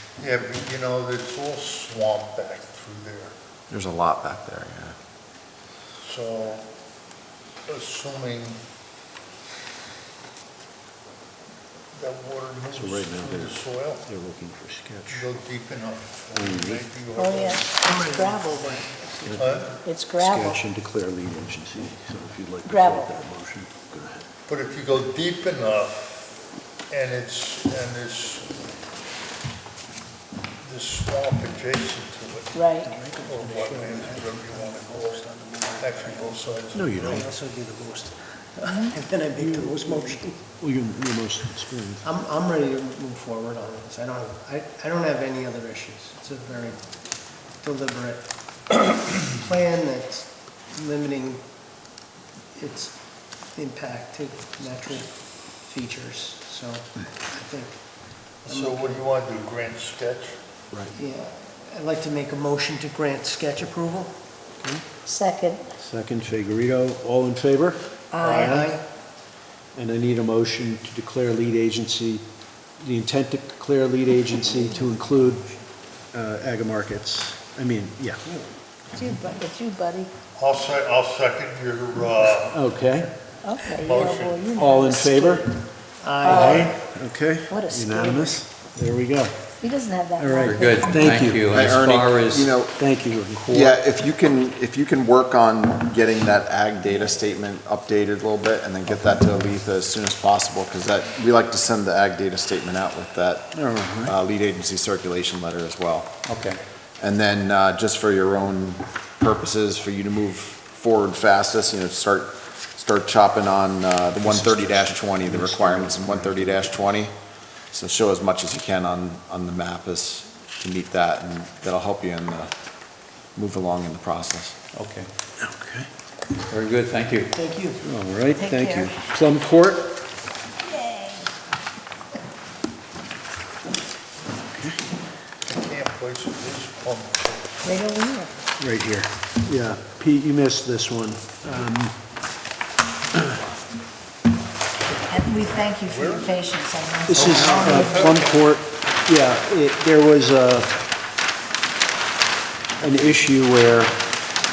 Yeah, but you know, it's all swamp back through there. There's a lot back there, yeah. So assuming that water moves So right now through they're, the soil, they're looking for sketch. go deep enough. Mhm. maybe you Oh, have a- yeah, it's gravel, but Huh? it's gravel. Sketch and declare lead agency, so if you'd like to Gravel. make that motion, go ahead. But if you go deep enough and it's, and it's this swamp adjacent to it. Right. Or wetlands, whatever you want to call it, actually both sides. No, you I don't. also do the most. And then I make the most motion. Well, you're you're most experienced. I'm, I'm ready to move forward on this. I don't, have- I, I don't have any other issues. It's a very deliberate plan that's limiting its impact to natural features, so I think. I'm So what do you want to do, grand sketch? Right. Yeah, I'd like to make a motion to grant sketch approval. Second, Second, Figurito, all in favor? Aye. And I need a motion to declare lead agency, the intent to declare lead agency to include uh, Aga Markets. I mean, yeah, it's you, bu- it's you, buddy. I'll say, I'll second your, uh, okay. Okay, yeah, well, you know. All in favor? Aye. Okay. What a scare. Unanimous. There we go. He doesn't have that. All right. long. We're good, Thank thank you. you. And Hey, As Ernie, far as, you know, Thank you. Gordon. Yeah, if you can, if you can work on getting that ag data statement updated a little bit and then get that to Aletha as soon as possible, because that, we like to send the ag data statement out with that All right. uh, lead agency circulation letter as well. okay, And then, uh, just for your own purposes, for you to move forward fastest, you know, start, start chopping on, uh, the one thirty twenty, the requirements in one thirty twenty. So show as much as you can on, on the map as, to meet that, and that'll help you in the, move along in the process. okay. Okay. Very good, thank you. Thank you. All right, Take thank care. you. Plum Court? I can't place it, this pump. Right over here. Right here. Yeah. Pete, you missed this one. Um, And we thank you for your patience on that. This is uh, Plum Court, yeah, it, there was a, an issue where,